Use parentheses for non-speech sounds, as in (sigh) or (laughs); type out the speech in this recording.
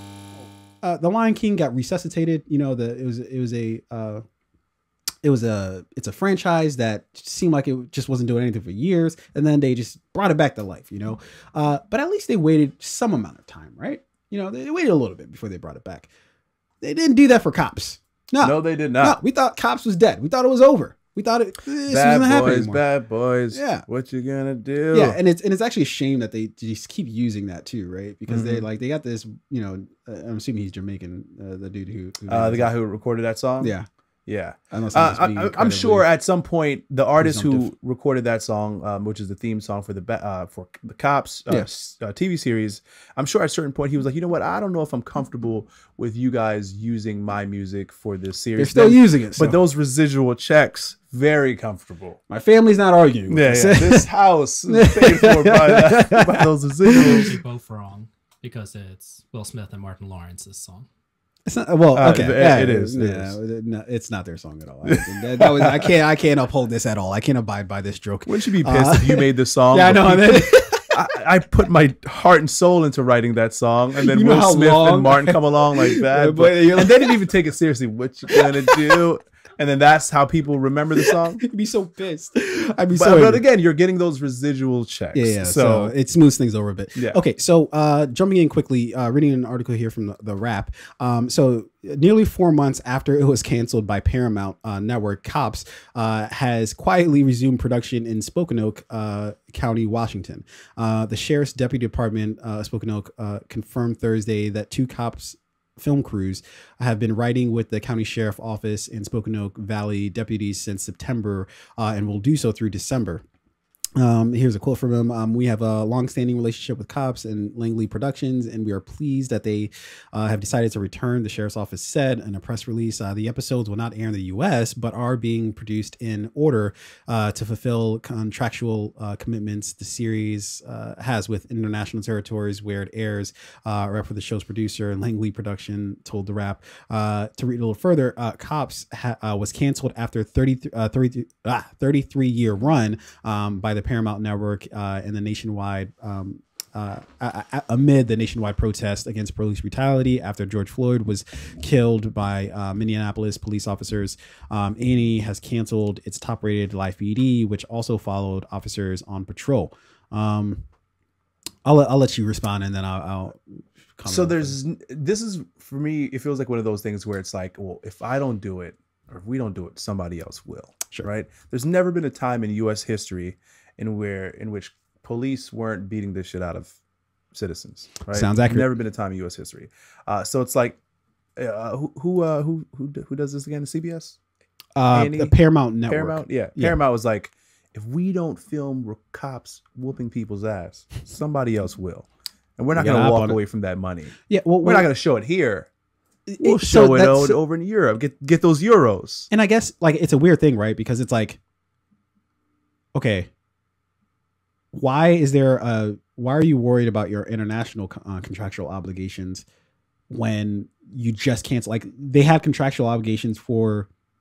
Uh, the Lion King got resuscitated. You know, the it was it was a uh, it was a it's a franchise that seemed like it just wasn't doing anything for years, and then they just brought it back to life. You know, uh, but at least they waited some amount of time, right? You know, they waited a little bit before they brought it back. They didn't do that for cops. No, no, they did no, not. we thought cops was dead. We thought it was over. We thought it this bad wasn't happening boys, anymore. bad boys. Yeah. what you gonna do? Yeah, and it's and it's actually a shame that they just keep using that too, right? Because they Mhm. like they got this, you know. Uh, I'm assuming he's Jamaican, uh, the dude who, who uh, the guy who recorded that song. yeah. Yeah. Unless I'm, Uh, just I, being I- I'm sure at some point the artist who recorded that song, um, which is the theme song for the uh, for the cops uh, Yeah. s- uh, TV series, I'm sure at a certain point he was like, you know what, I don't know if I'm comfortable with you guys using my music for this series. they're still Then- using it. but those residual checks, very comfortable. my family's not arguing. Yeah, this. yeah. (laughs) this house is paid for by, that, by those (laughs) residuals. You're both wrong because it's Will Smith and Martin Lawrence's song. It's not, well, Uh, okay, it- yeah, it is, it yeah, no, it's not their song at all. I, that, that was, I can't, I can't uphold this at all. I can't abide by this joke. Wouldn't you be pissed Uh, if you made the (laughs) song? Yeah, I know. people- (laughs) I, I put my heart and soul into writing that song, and (laughs) then You Will Smith long- and Martin come along like that. But, but they didn't even take it seriously. What you gonna do? And then that's how people remember the song. (laughs) I'd be so pissed. I'd be But, so. but angry. again, you're getting those residual checks. Yeah, yeah. So, So, it smooths things over a bit. Yeah. Okay. So uh, jumping in quickly, uh, reading an article here from the, the Wrap. Um, so nearly four months after it was canceled by Paramount uh, Network, Cops uh, has quietly resumed production in Spokane uh, County, Washington. Uh, the sheriff's deputy department, uh, Spokane uh, confirmed Thursday that two cops film crews I have been writing with the county sheriff office and Spokane Valley deputies since September uh, and will do so through December. Um, here's a quote from him. Um, we have a long-standing relationship with cops and Langley Productions, and we are pleased that they uh, have decided to return. The sheriff's office said in a press release, uh, the episodes will not air in the U.S., but are being produced in order uh, to fulfill contractual uh, commitments the series uh, has with international territories where it airs. Uh, rep for the show's producer, Langley Production, told the Wrap. Uh, to read a little further, Cops was canceled after 30, uh, 30, ah, 33 year run um, by the Paramount Network uh, and the nationwide. Um, uh, amid the nationwide protest against police brutality after George Floyd was killed by uh, Minneapolis police officers, um, A&E has canceled its top-rated live PD, which also followed officers on patrol. Um, I'll let, I'll let you respond, and then I'll. I'll comment so there's this is for me. It feels like one of those things where it's like, well, if I don't do it, or if we don't do it, somebody else will. Sure. Right? There's never been a time in U.S. history in where in which police weren't beating the shit out of citizens. Right? Sounds accurate. Never been a time in U.S. history. Uh, so it's like, uh, who who uh, who who who does this again? CBS, uh, Annie- the Paramount Network. Paramount. Yeah, Yeah. Paramount was like, if we don't film cops whooping people's ass, somebody else will, and we're not We gonna walk on it. away from that money. Yeah, well, We're not gonna show it here. it- We'll so show it that's- over in Europe. Get get those euros. and I guess like it's a weird thing, right? Because it's like, okay, why is there a why are you worried about your international uh, contractual obligations when you just cancel? Like they had contractual obligations for